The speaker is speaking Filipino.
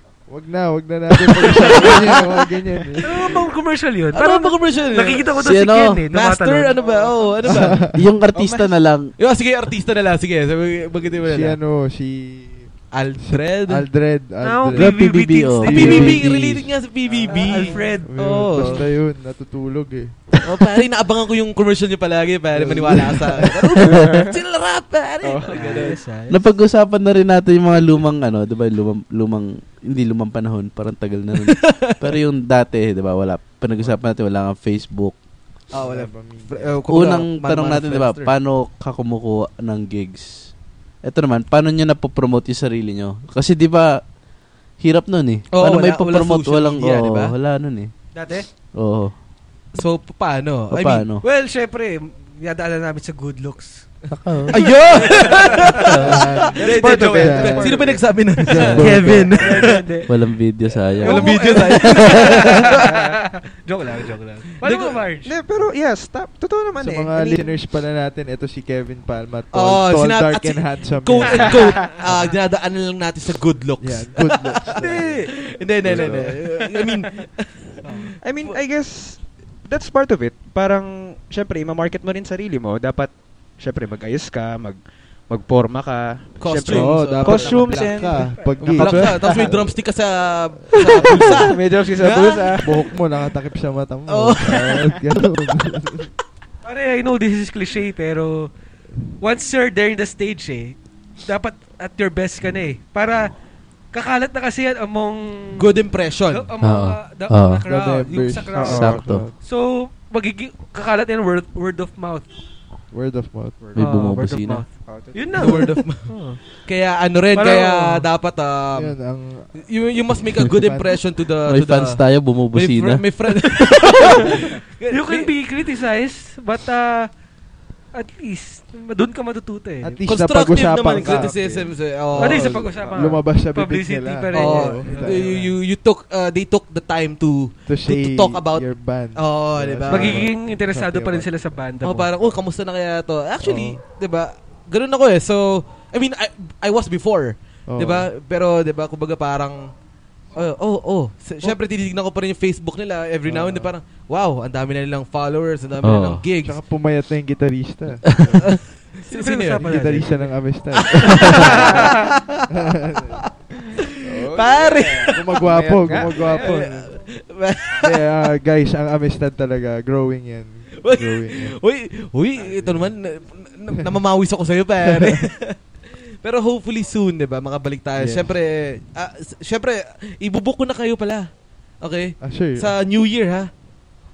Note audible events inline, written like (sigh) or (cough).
Wag na, wag na natin pag-usapan yung mga ganyan. eh. (laughs) (laughs) Ano ba ang commercial yun? Ano Parang ba commercial? yun? nakikita ko Si doon si, ano, Ken eh. Master, tumatalon. ano ba? Oo, ano (laughs) ba? Yung Oh artista na lang. Yo, sige, artista na lang. Sige, sabi, magkita mo na si lang. ano, si Alfred. Aldred. Ah, Aldred. okay. Grabe, PBB PBB, oh. teens Ah, din. PBB, PBB. related nga sa PBB. Ah, Alfred. Ayun, Oo. Basta yun, natutulog eh. Oh, pare, inaabangan ko yung commercial niyo palagi, pare. Maniwala ka sa akin. Chill rap, pare. Ganun. Napag-usapan na rin natin yung mga lumang ano, 'di ba? yung Lumang lumang hindi lumang panahon, parang tagal (laughs) na nun. Pero yung dati, 'di ba? Wala. Pinag-usapan natin wala kang Facebook. Ah, wala. pamilya. Eh, kumbaga, Unang man- tanong natin, 'di ba? manifester. Paano ka kumukuha ng gigs? Ito naman, paano niyo napopromote yung sarili niyo? Kasi 'di ba hirap nun eh. Oo, paano wala- may wala popromote social walang media, oo, 'di ba? wala nun eh. Dati? Oo. So, pa- paano? Oh, I mean, Paano? Well, syempre, yadaanan namin sa good looks. Ayun! Hindi, part of hindi, joke. it. That's part Sino of ba it. nagsabi nun? Kevin. Hindi. Walang video sayang. Walang video tayo. eh. (laughs) joke lang, joke lang. Paano mo, Marge? Hindi, pero yes, ta- totoo naman Sa eh. mga I mean, listeners pala (laughs) natin, ito si Kevin Palma. Tall, Oo, tall sinabi- dark, at si- and handsome. Quote yan. and quote. Ah, dinadaan lang natin sa good looks. Yeah, good (laughs) looks. Hindi, hindi, hindi. hindi. I (laughs) mean, I mean, I guess that's part of it. Parang syempre, i-market mo rin sarili mo. Dapat syempre mag-ayos ka, mag magporma ka. Costume. Syempre, Oo, So, dapat costumes naka-black and- (laughs) ka. Pag black (laughs) ka, tapos may (laughs) drumstick ka sa, sa bulsa. Medyo sa Ah. Oh. bulsa. Buhok mo, nakatakip sa mata mo. Oo. Ayun, (laughs) ganun. Pare, I know this is cliche, pero once you're there in the stage eh, dapat at your best ka na eh. Para kakalat na kasi yan among... Good impression. Among Oo. uh, the, Oo. the crowd. Yung members. sa crowd. Oo, Sakto. So, magiging kakalat yan word, word of mouth. Word of mouth. May Ah, word of bumubusina. mouth. Yun na. The word (laughs) of mouth. Ah. Kaya ano rin, Parang- kaya dapat, um, Yan, ang you, you must make a good impression to the... May to the- fans tayo, May, bumubusina. fr- may friend. (laughs) You can be criticized, but uh, at least, doon ka matututo eh. At least Constructive napag-usapan naman ka. criticism. eh, oo. Pati sa pag-usapan. Ah, Lumabas sa bibig Publicity nila. pa rin. eh. Oo. Oo. Oh, you, you, you took, uh, they took the time to, to, say talk about- your band. oh, di ba? Magiging interesado pa rin sila sa banda Oh, mo. parang, oh, kamusta na kaya to? Actually, Oh. di ba, ganun ako eh. So, I mean, I, I was before. Oo. Di ba? Diba? Pero, di ba, kumbaga parang, oh, oh, oh. S- Siyempre, tinitignan ko pa rin yung Facebook nila every now and then. Parang, wow, ang dami na nilang followers, ang dami na Oo. nilang gigs. Ah. Tsaka pumayat na yung (laughs) gitarista. Sino- Sino yun? Pinag-usapan yung gitarista ng (laughs) Amistad. Pare! gumagwapo, Pumayat nga. gumagwapo. Kaya guys, ang Amistad talaga, growing yan. Uy. Growing yan. (laughs) Uy, uy, ito naman, na, na- namamawis ako sa'yo, (laughs) pare. Pero hopefully soon, di ba, makabalik tayo. Yes. Siyempre, ah, s- siyempre, ibubuk ko na kayo pala. Okay? Ah, sure. Sa New Year, ha?